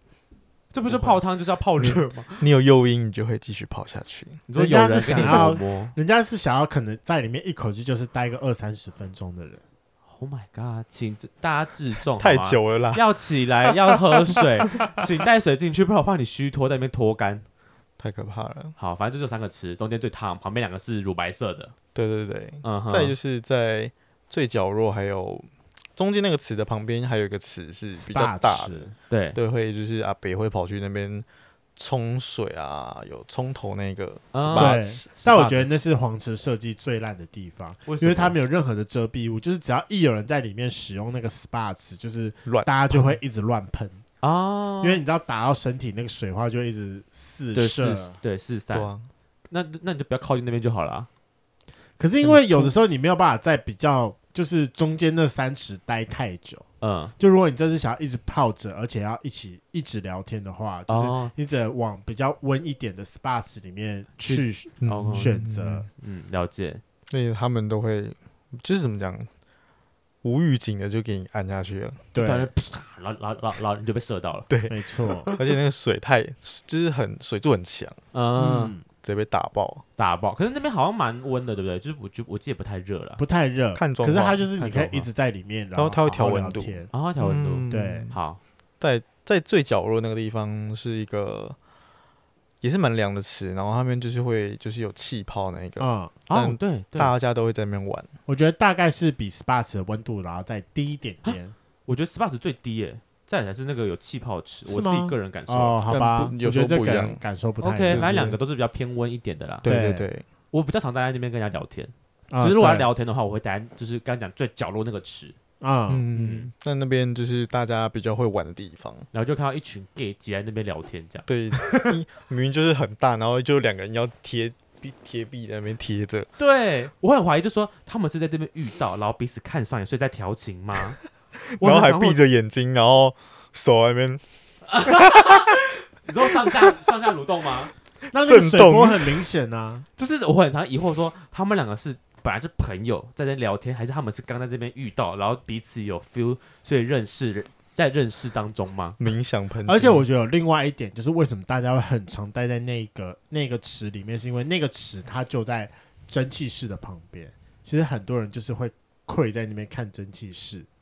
这不是不会泡汤就是要泡热 吗？你有诱因，你就会继续泡下去。你说人有家人是跟你想要抚摸人家是想要可能在里面一口气就是待个二三十分钟的人， ，Oh my god，请大家自重， 太好吗久了啦，要起 来，要喝水，请带水进去，不然我怕你虚脱在那边脱干。太可怕了。好，反正就是有三个池，中间最烫，旁边两个是乳白色的。对对对，嗯哼，再就是在最角落，还有中间那个池的旁边，还有一个池是比较 SPA 大的，池对，对，会就是阿北会跑去那边冲水啊，有冲头那个啊 SPA 对池，但我觉得那是黄池设计最烂的地方，为因为它他没有任何的遮蔽物，就是只要一有人在里面使用那个 SPA 池，就是乱大家就会一直乱喷，啊，哦因为你知道打到身体那个水花就会一直四对射。四对四对三，啊，那那你就不要靠近那边就好了啊。可是因为有的时候你没有办法在比较就是中间那三尺待太久，嗯，就如果你真是想要一直泡着，而且要一起一直聊天的话，就是哦，你只能往比较温一点的 SPA 池里面去哦选择。嗯，了解。所以嗯他们都会就是怎么讲，无预警的就给你按下去了，突然对，就 啪，然后然后然后然后你就被射到了。没错。 而且那个水太就是很水柱很强，嗯，嗯，直接被打爆。打爆。可是那边好像蛮温的，对不对？就是我就我记得不太热了。不太热，看可状是况它就是你看可状以一直在里面，然它后它好好会调温聊度天啊，调温度。嗯对好，在在最角落那个地方是一个也是蛮凉的池，然后他们就是会就是有气泡那一个，嗯，哦但，对对，大家都会在那边玩。我觉得大概是比 SPA 池的温度然后再低一点点。我觉得 SPA 值最低耶，再来才是那个有气泡池，是我吗自己个人感受。哦，好吧但，不我有觉时得候这不一个样人感受不太 OK，一样反正两个都是比较偏温一点的啦。对对对对，我比较常待在那边跟人家聊天，嗯就是如果要对聊天的话，我会待就是刚才讲最角落那个池，哦嗯，嗯，那那边就是大家比较会玩的地方。然后就看到一群 gay 挤在那边聊天这样。对，你明明就是很大，然后就两个人要贴壁贴壁在那边贴着，对我很怀疑，就说他们是在这边遇到，然后彼此看上眼，所以在调情 吗？我然后很还常会闭，着眼睛，然后手在那边你知道上下上下蠕动吗？那那个震水动波很明显啊呐，就是我很常疑惑说，他们两个是本来是朋友在这聊天，还是他们是刚在这边遇到，然后彼此有 feel，所以认识在认识当中吗？冥想喷。而且我觉得有另外一点就是为什么大家会很常待在那个那个池里面，是因为那个池它就在蒸汽室的旁边。其实很多人就是会跪在那边看蒸汽室，